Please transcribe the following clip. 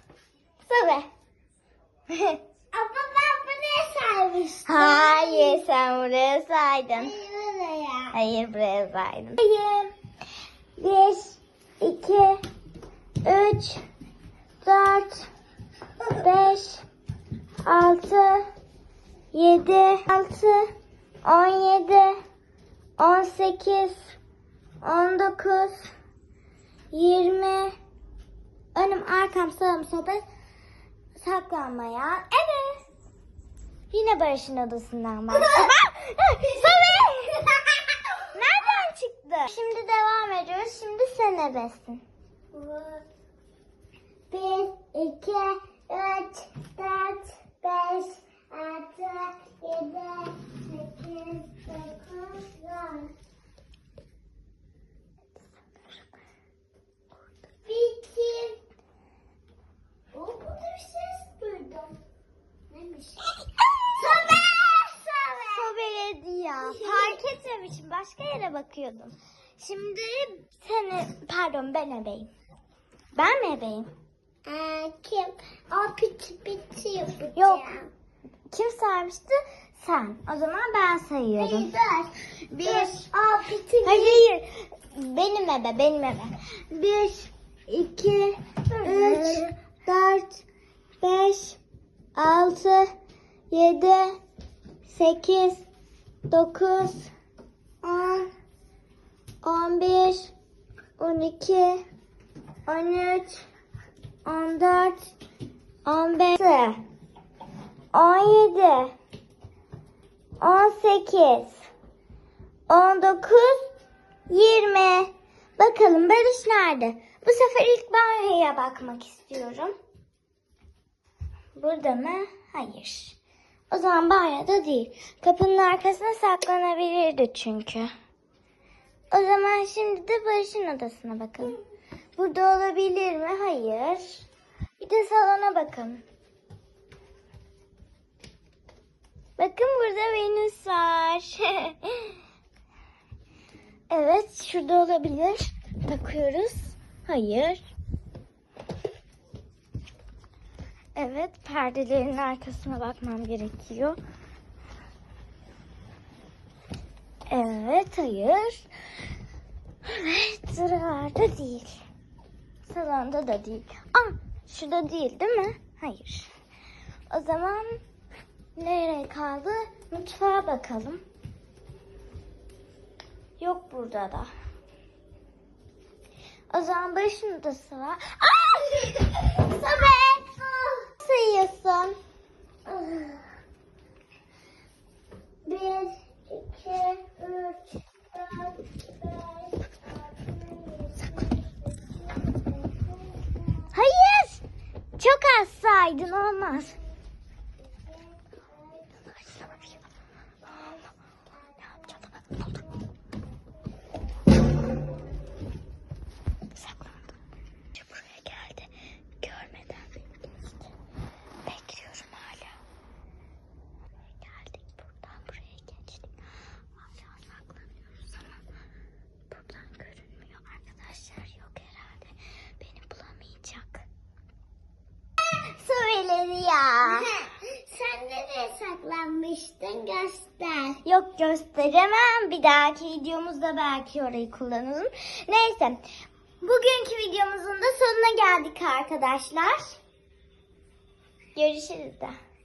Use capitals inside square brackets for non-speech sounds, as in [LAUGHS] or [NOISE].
Sobe. Ama ben buraya saymıştım. Hayır sen buraya saydın. Hayır buraya saydın. Hayır. Bir, iki, üç, dört, beş, altı, yedi, altı, on yedi, on sekiz, on dokuz, yirmi. Önüm arkam sağım sobe saklanmaya. Evet. Yine Barış'ın odasından [LAUGHS] başladım. Çıktı? Şimdi devam ediyoruz. Şimdi sen ebesin. Bir, iki, üç, dört, beş, altı, yedi, sekiz, dokuz, on. Bitir. O burada bir ses duydum. Neymiş? Sobe! Sobe! Sobeledi ya. Fark etmemişim. Başka yere bakıyordum. Şimdi seni, pardon ben ebeyim. Ben mi ebeyim? Ee, kim? O piti piti yapacağım. Yok. Kim saymıştı? Sen. O zaman ben sayıyorum. Hayır dur. Bir. O piti Hayır hayır. Benim ebe, benim ebe. Bir, iki, üç, dört, beş, altı, yedi, sekiz, dokuz, 12, 13, 14, 15, 17, 18, 19, 20. Bakalım Barış nerede? Bu sefer ilk banyoya bakmak istiyorum. Burada mı? Hayır. O zaman banyoda değil. Kapının arkasına saklanabilirdi çünkü. O zaman şimdi de Barış'ın odasına bakalım. Burada olabilir mi? Hayır. Bir de salona bakın. Bakın burada Venüs var. [LAUGHS] evet, şurada olabilir. Bakıyoruz. Hayır. Evet, perdelerin arkasına bakmam gerekiyor. Evet, hayır. Evet, buralarda değil. Salonda da değil. Aa, şurada değil değil mi? Hayır. O zaman nereye kaldı? Mutfağa bakalım. Yok burada da. O zaman Barış'ın odası var. Aa! [LAUGHS] Sabe! Sayıyorsun. Bir, iki, üç, dört, beş, altı, yedi, Hayır. Çok az saydın olmaz. Saklandım. Buraya geldi. Görmeden beni geçti. Bekliyorum hala. Buraya geldik. Buradan buraya geçtik. Hala saklanıyoruz ama buradan görünmüyor. Arkadaşlar yok herhalde. Beni bulamayacak. Ya. [LAUGHS] Sen nereye saklanmıştın göster. Yok gösteremem. Bir dahaki videomuzda belki orayı kullanalım. Neyse. Bugünkü videomuzun da sonuna geldik arkadaşlar. Görüşürüz de.